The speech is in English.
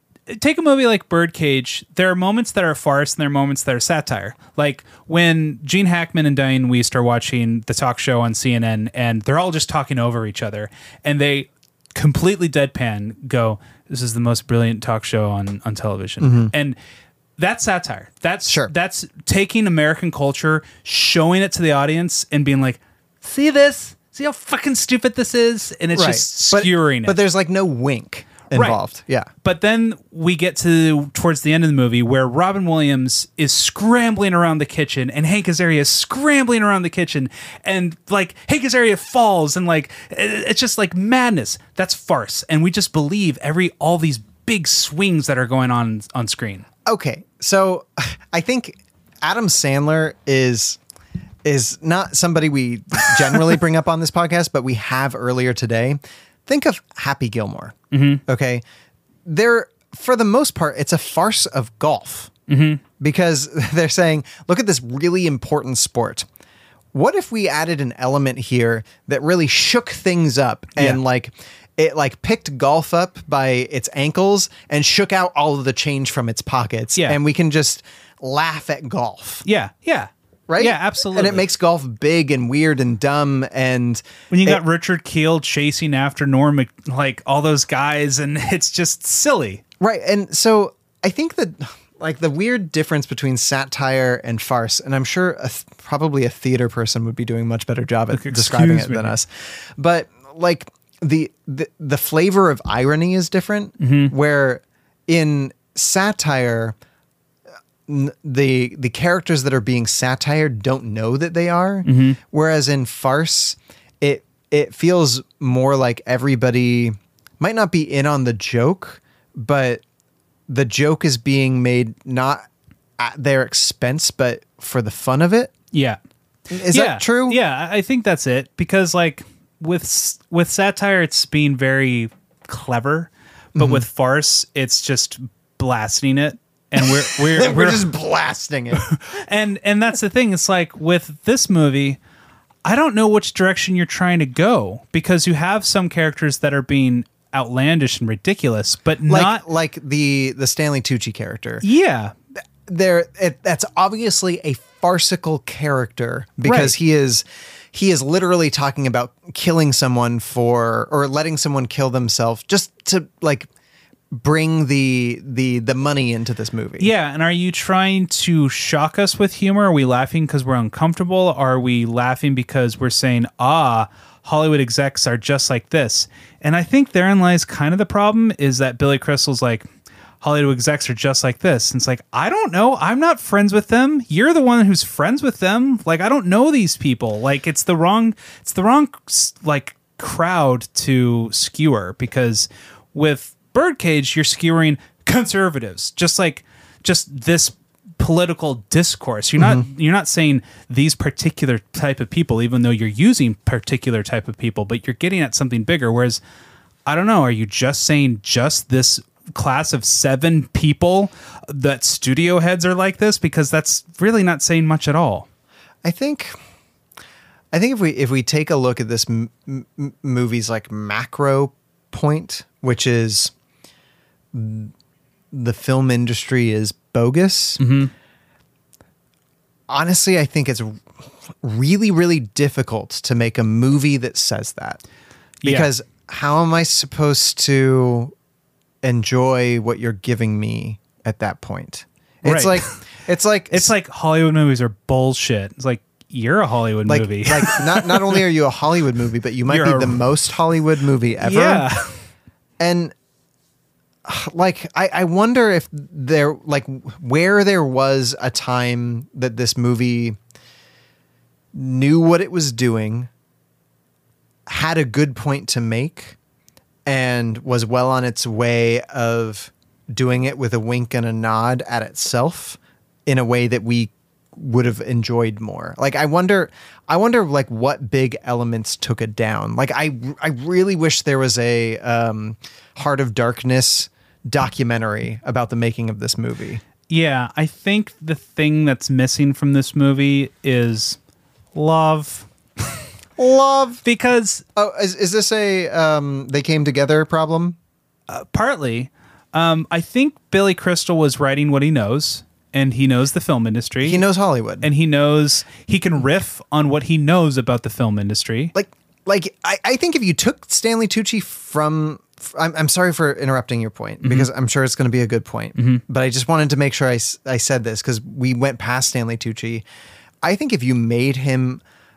take a movie like Birdcage. There are moments that are farce, and there are moments that are satire. Like when Gene Hackman and Diane Wiest are watching the talk show on CNN, and they're all just talking over each other, and they completely deadpan go, "This is the most brilliant talk show on on television," and That's satire. That's Mm-hmm. Sure. That's taking American culture, showing it to the audience, and being like, "See this? See how fucking stupid this is?" And it's just But- skewering but, it. there's like no wink involved. Yeah. But then we get to towards the end of the movie where Robin Williams is scrambling around the kitchen and Hank Azaria is scrambling around the kitchen and like Hank Azaria falls and like it- it's just like madness. That's farce, and we just believe every all these big swings that are going on on screen. Okay. So I think Adam Sandler is is not somebody we generally bring up on this podcast, but we have earlier today. Think of Happy Gilmore. Mm-hmm. Okay. They're for the most part, it's a farce of golf. Mm-hmm. Because they're saying, look at this really important sport. What if we added an element here that really shook things up and Yeah. like it like picked golf up by its ankles and shook out all of the change from its pockets. Yeah. And we can just laugh at golf Yeah, yeah, right? Yeah, absolutely. And it makes golf big and weird and dumb and when you it- got Richard Keel chasing after Norm, Mac- like all those guys, and it's just silly. right. And so I think that like the weird difference between satire and farce, and I'm sure a th- probably a theater person would be doing a much better job at describing excuse it me. than us, but like the the, the flavor of irony is different. Mm-hmm. Where in satire. n- The the characters that are being satired don't know that they are, Mm-hmm. whereas in farce, it it feels more like everybody might not be in on the joke, but the joke is being made not at their expense, but for the fun of it. Yeah. Is yeah, that true? Yeah, I I think that's it because like with s- with satire it's being very clever, but Mm-hmm. with farce it's just blasting it and we're we're, We're just blasting it. and and that's the thing it's like with this movie I don't know which direction you're trying to go because you have some characters that are being outlandish and ridiculous, but Like not like the the Stanley Tucci character. yeah, There it, that's obviously a farcical character because Right. he is he is literally talking about killing someone for or letting someone kill themselves just to like bring the the the money into this movie. Yeah, and are you trying to shock us with humor? Are we laughing because we're uncomfortable? Are we laughing because we're saying, ah, Hollywood execs are just like this? And I think therein lies kind of the problem is that Billy Crystal's like, Hollywood execs are just like this. And it's like, I don't know. I'm not friends with them. You're the one who's friends with them. Like, I don't know these people. Like, it's the wrong, it's the wrong, like, crowd to skewer because with Birdcage, you're skewering conservatives, just like just this political discourse. You're not you're not saying these particular type of people, even though you're using particular type of people, but you're getting at something bigger. Whereas I don't know, are you just saying just this class of seven people that studio heads are like this? Because that's really not saying much at all. I think, I think if we if we take a look at this m- m- m- movie's like macro point, which is the film industry is bogus. Mm-hmm. Honestly, I think it's really really difficult to make a movie that says that Yeah. because how am I supposed to enjoy what you're giving me at that point? It's Right. like it's like It's like Hollywood movies are bullshit. It's like you're a Hollywood like, movie. like not not only are you a Hollywood movie, but you might You're be a- the most Hollywood movie ever. yeah. And like I, I wonder if there like where there was a time that this movie knew what it was doing, had a good point to make, and was well on its way of doing it with a wink and a nod at itself in a way that we would have enjoyed more. Like I wonder I wonder like what big elements took it down. Like I I really wish there was a um Heart of Darkness documentary about the making of this movie. Yeah, I think the thing that's missing from this movie is love Love. because Oh, is, is this a um they came together problem? partly um, I think Billy Crystal was writing what he knows and he knows the film industry. He knows Hollywood. and he knows he can riff on what he knows about the film industry. like like I, I think if you took Stanley Tucci from f- I'm, I'm sorry for interrupting your point because I'm sure it's going to be a good point. But I just wanted to make sure I, s- I said this because we went past Stanley Tucci. I think if you made him